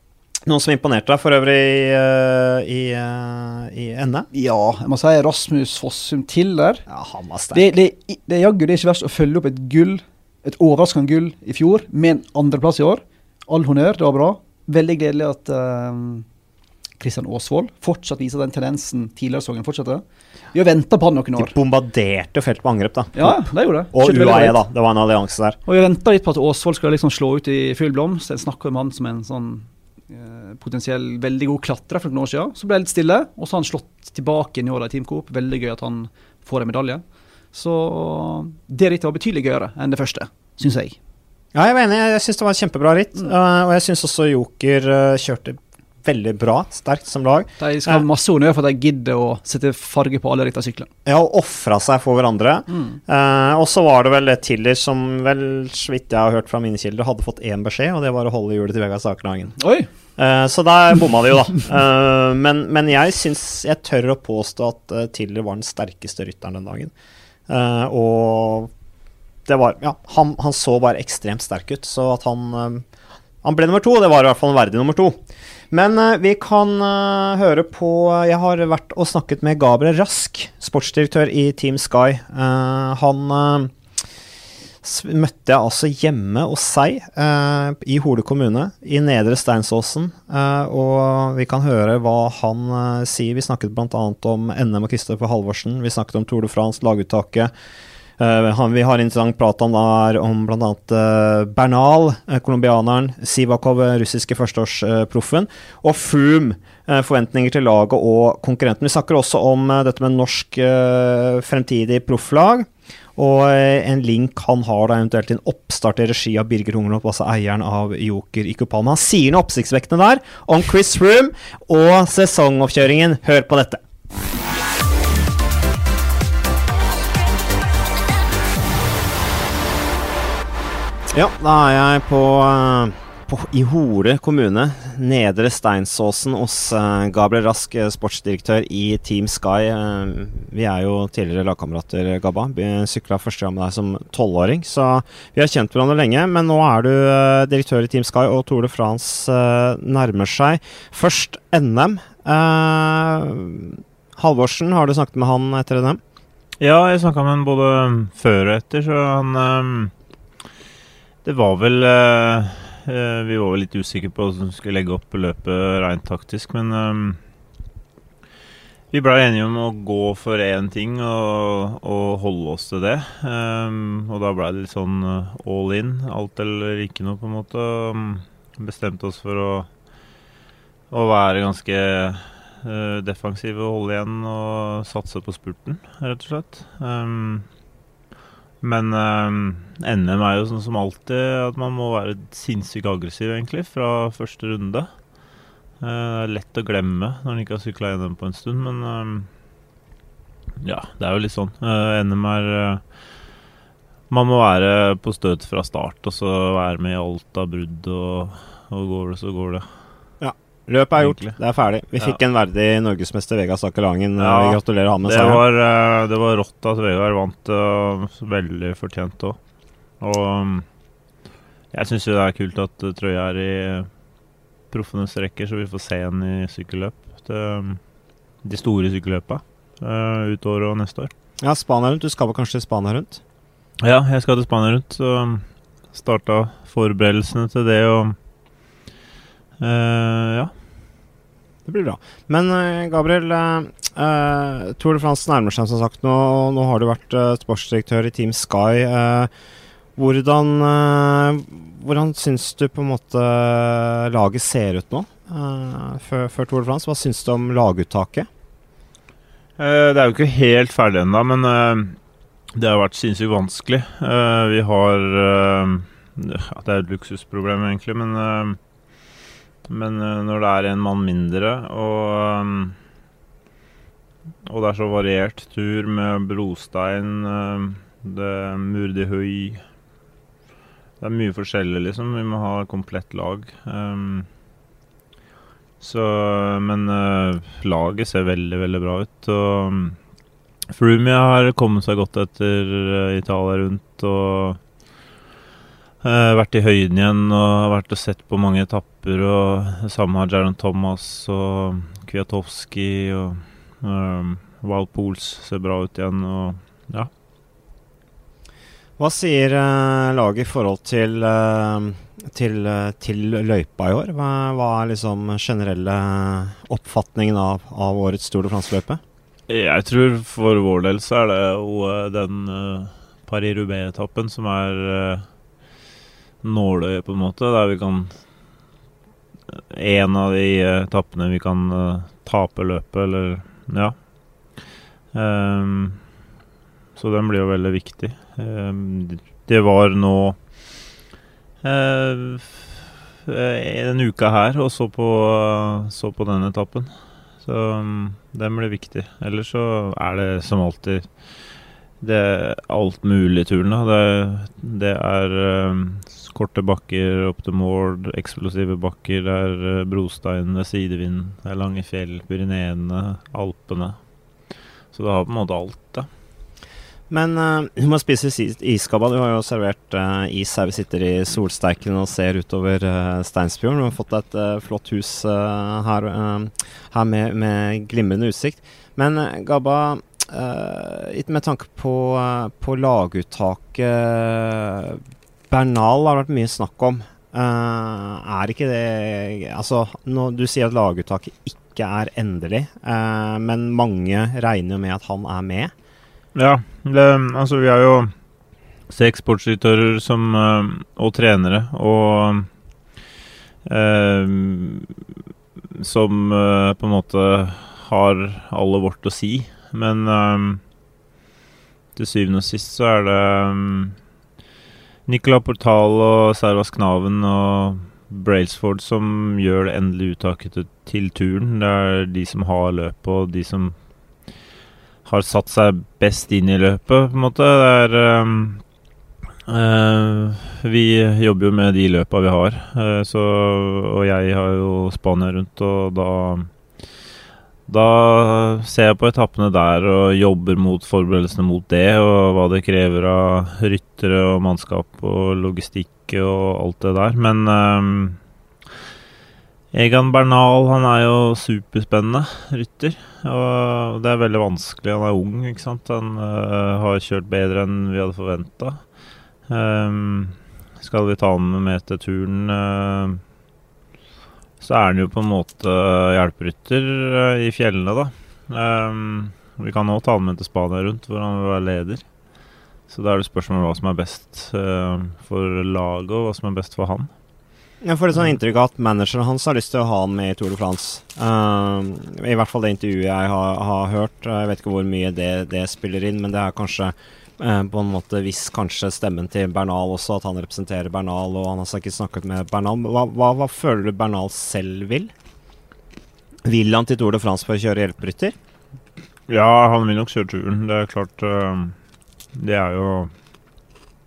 noen som imponerte deg for øvrig i, i, uh, i NM? Ja, jeg må si Rasmus Fossum Tiller. Ja, han var sterk. Det, det, det, jaggu det er ikke verst å følge opp et gull, et overraskende gull i fjor, med en andreplass i år. All honnør, det var bra. Veldig gledelig at Kristian uh, Aasvold fortsatt viser den tendensen tidligere sesongen fortsetter. Vi har venta på han noen år. De bombarderte feltet på angrep, da. Ja, det gjorde det. Og UAE, da. Det var en allianse der. Og vi venta litt på at Aasvold skulle liksom slå ut i full blomst. Jeg snakker om han som en sånn Eh, potensiell veldig god klatrer for noen år siden. Så ble det litt stille, og så har han slått tilbake i år i Team Coop. Veldig gøy at han får en medalje. Så det rittet var betydelig gøyere enn det første, syns jeg. Ja, jeg var enig. Jeg syns det var et kjempebra ritt. Mm. Uh, og jeg syns også Joker uh, kjørte veldig bra, sterkt som lag. De skal ha masse honnør for at de gidder å sette farge på alle disse sykler. Ja, og ofra seg for hverandre. Mm. Eh, og så var det vel Tiller som vel, så vidt jeg har hørt fra mine kilder, hadde fått én beskjed, og det var å holde hjulet til Vegard Sakerhagen. Eh, så der bomma de jo, da. eh, men, men, jeg syns Jeg tør å påstå at uh, Tiller var den sterkeste rytteren den dagen. og det var Ja, han, han, så bare ekstremt sterk ut, så at han Han ble nummer to, og det var i hvert fall en verdig nummer to. Men uh, vi kan uh, høre på Jeg har vært og snakket med Gabriel Rask, sportsdirektør i Team Sky. Uh, han møtte jeg altså hjemme hos seg i Hole kommune, i Nedre Steinsåsen. og vi kan høre hva han sier. Vi snakket bl.a. om NM og Kristoffer Halvorsen. Vi snakket om Tour de France, laguttaket. Uh, vi har interessant prat om, der, om bl.a. Uh, Bernal, uh, colombianeren, Sivakov, russiske førsteårsproffen, og Froome, forventninger til laget og konkurrenten. Vi snakker også om dette med norsk fremtidig profflag. Og en link han har da eventuelt til en oppstart i regi av Birger Hungerlopp, altså eieren av Joker i Kupalma. Han sier noe oppsiktsvekkende der om Chris Froome og sesongoppkjøringen. Hør på dette. Ja, da er jeg på, eh, på i Hore kommune, Nedre Steinsåsen, hos uh, Gabriel Rask, eh, sportsdirektør i Team Sky. Vi er jo tidligere lagkamerater, Gabba. Sykla første gang med deg som tolvåring, så vi har kjent hverandre lenge. Men nå er du direktør i Team Sky, og Tour de France nærmer seg. Først NM. Halvorsen, har du snakket med han etter NM? Ja, jeg snakka med han både før og etter, så han Det var vel uh, Vi var vel litt usikre på hvordan vi skulle legge opp løpet rent taktisk, men um, vi ble enige om å gå for én ting og, og, holde oss til det. Um, og da ble det litt sånn all in, alt eller ikke noe, på en måte. Bestemte oss for å, å være ganske defensive og holde igjen og satse på spurten, rett og slett. Um, men um, NM er jo sånn som alltid at man må være sinnssykt aggressiv, egentlig, fra første runde. Uh, det er lett å glemme når man ikke har sykla NM på en stund, men um, ja, det er jo litt sånn. Uh, NM er uh, Man må være på støt fra start og så være med i alt av brudd, og, og går det, så går det. Løpet er gjort, det er ferdig. Vi fikk en verdig norgesmester, Vegard Stakkelangen. Ja, vi gratulerer han med seieren. Var, eh, det var rått at Vegard vant, uh, veldig fortjent òg. Og um, jeg syns jo det er kult at trøya er i proffenes rekker, så vi får se en i sykkelløp. Det, um, de store sykkelløpa uh, ut året og neste år. Ja, Spania rundt. Du skal vel kanskje til Spania rundt? Ja, jeg skal til Spania rundt. Så um, starta forberedelsene til det og uh, ja. Det blir bra. Men uh, Gabriel, eh, Tour de France nærmer seg som sagt nå. Nå har du vært eh, sportsdirektør i Team Sky. hvordan hvordan syns du på en måte laget ser ut nå før, før, Tour de France? Hva syns du om laguttaket? det er jo ikke helt ferdig ennå, men det har vært sinnssykt vanskelig. vi har Det er et luksusproblem, egentlig, men men uh, når det er en mann mindre, og, um, og det er så variert tur med brostein, uh, det er høy Det er mye forskjellig, liksom. Vi må ha komplett lag. Så Men laget ser veldig, veldig bra ut. Og Frumia har kommet seg godt etter Italia rundt og vært i høyden igjen og vært og sett på mange etapper. og Sammen har Jaron Thomas og Kwiatowski og um, Wild Pools ser bra ut igjen. og ja. Hva sier uh, laget i forhold til, uh, til, til, løypa i år? Hva, hva, er liksom generelle oppfatningen av, av årets Tour de France-løype? Jeg tror for vår del så er det jo den Paris-Roubais-etappen som er nåløye, på en måte, der vi kan En av de etappene vi kan uh, tape løpet, eller Ja. Um, så den blir jo veldig viktig. Um, det var nå uh, en uke her og så på, så på den etappen. Så um, den blir viktig. Ellers så er det som alltid det er alt mulig i turen. Det, det er um, korte bakker opp til mål, eksplosive bakker. Det er uh, brostein, det er sidevind, det er lange fjell, Pyreneene, Alpene. Så det har på en måte alt, da. Men uh, du må spise iskabba. Du har jo servert uh, is her vi sitter i solsteiken og ser utover uh, Steinsfjorden. Du har fått et uh, flott hus her, her med, med, glimrende utsikt. Men Gabba, med tanke på, på laguttaket Bernal har vært mye snakk om. Uh, er ikke det Altså, nå, du sier at laguttaket ikke er endelig, uh, men mange regner jo med at han er med. Ja, det, altså vi har jo seks sportsdirektører som, uh, og trenere, og som på en måte har alle vårt å si. Men til syvende og sist så er det um, Nicolas Portal og Servas Knaven og Brailsford som gjør det endelige uttaket til, turen. Det er de som har løpet, og de som har satt seg best inn i løpet, på en måte. Det er um, uh, Vi jobber jo med de løpa vi har, uh, så, og jeg har jo Spania rundt, og da da ser jeg på etappene der og jobber mot forberedelsene mot det, og hva det krever av ryttere og mannskap og logistikk og alt det der. Men um, Egan Bernal han er jo superspennende rytter. Og det er veldig vanskelig. Han er ung, ikke sant. Han uh, har kjørt bedre enn vi hadde forventa. Um, skal vi ta han med til turen, så er han jo på en måte hjelperytter i fjellene, da. vi kan òg ta han med til Spania rundt, hvor han vil være leder. Så da er det spørsmål om hva som er best for laget, og hva som er best for han. Jeg får et sånn inntrykk av at manageren hans har lyst til å ha han med i Tour de France. Uh, I hvert fall det intervjuet jeg har, har, hørt. Jeg vet ikke hvor mye det, det spiller inn, men det er kanskje uh, på en måte hvis kanskje stemmen til Bernal også, at han representerer Bernal, og han har ikke snakket med Bernal. Hva, hva, hva føler du Bernal selv vil? Vil han til Tour de France for å kjøre hjelperytter? Ja, han vil nok kjøre turen. Det er klart uh, Det er jo